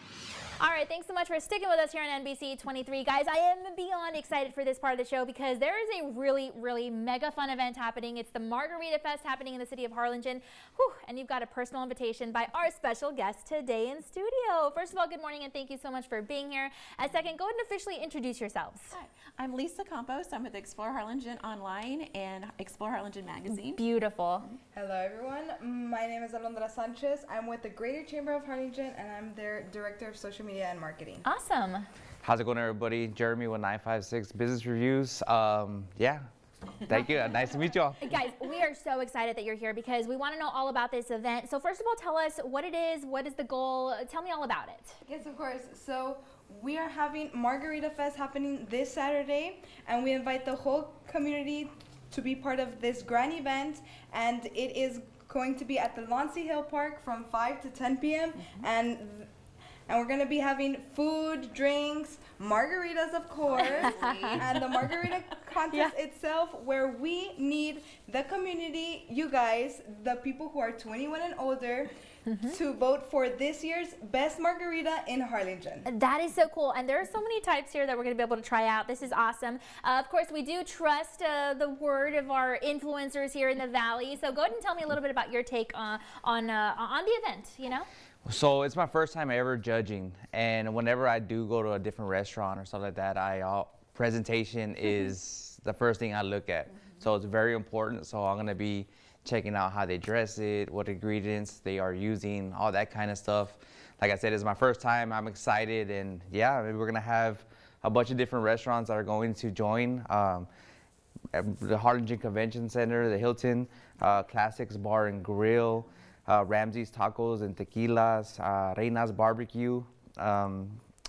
All right, thanks so much for sticking with us here on NBC 23. Guys, I am beyond excited for this part of the show because there is a really, really mega fun event happening. It's the Margarita Fest happening in the city of Harlingen. Whew, and you've got a personal invitation by our special guest today in studio. First of all, good morning and thank you so much for being here. A second, go ahead and officially introduce yourselves. Hi, I'm Lisa Campos. I'm with Explore Harlingen Online and Explore Harlingen Magazine. Beautiful. Hello, everyone. My name is Alondra Sanchez. I'm with the Greater Chamber of Harlingen, and I'm their Director of Social Media and Marketing. Awesome. How's it going, everybody? Jeremy with 956 Business Reviews. Um, yeah, thank you. nice to meet you all. Guys, we are so excited that you're here because we want to know all about this event. So first of all, tell us what it is, what is the goal? Tell me all about it. Yes, of course. So we are having Margarita Fest happening this Saturday, and we invite the whole community to be part of this grand event. And it is going to be at the Lon C. Hill Park from 5 to 10 p.m. and and we're gonna be having food, drinks, margaritas, of course, and the margarita contest itself, where we need the community, you guys, the people who are 21 and older, to vote for this year's best margarita in Harlingen. That is so cool. And there are so many types here that we're going to be able to try out. This is awesome. Uh, of course, we do trust uh, the word of our influencers here in the Valley. So go ahead and tell me a little bit about your take uh, on, uh, on the event, you know? So it's my first time ever judging, and whenever I do go to a different restaurant or stuff like that, I uh, presentation is the first thing I look at. So it's very important. So I'm gonna be checking out how they dress it, what ingredients they are using, all that kind of stuff. Like I said, it's my first time. I'm excited, and yeah, maybe we're gonna have a bunch of different restaurants that are going to join. Um, the Harlingen Convention Center, the Hilton, uh, Classics Bar and Grill, uh, Ramsey's Tacos and Tequilas, uh, Reina's Barbecue, um,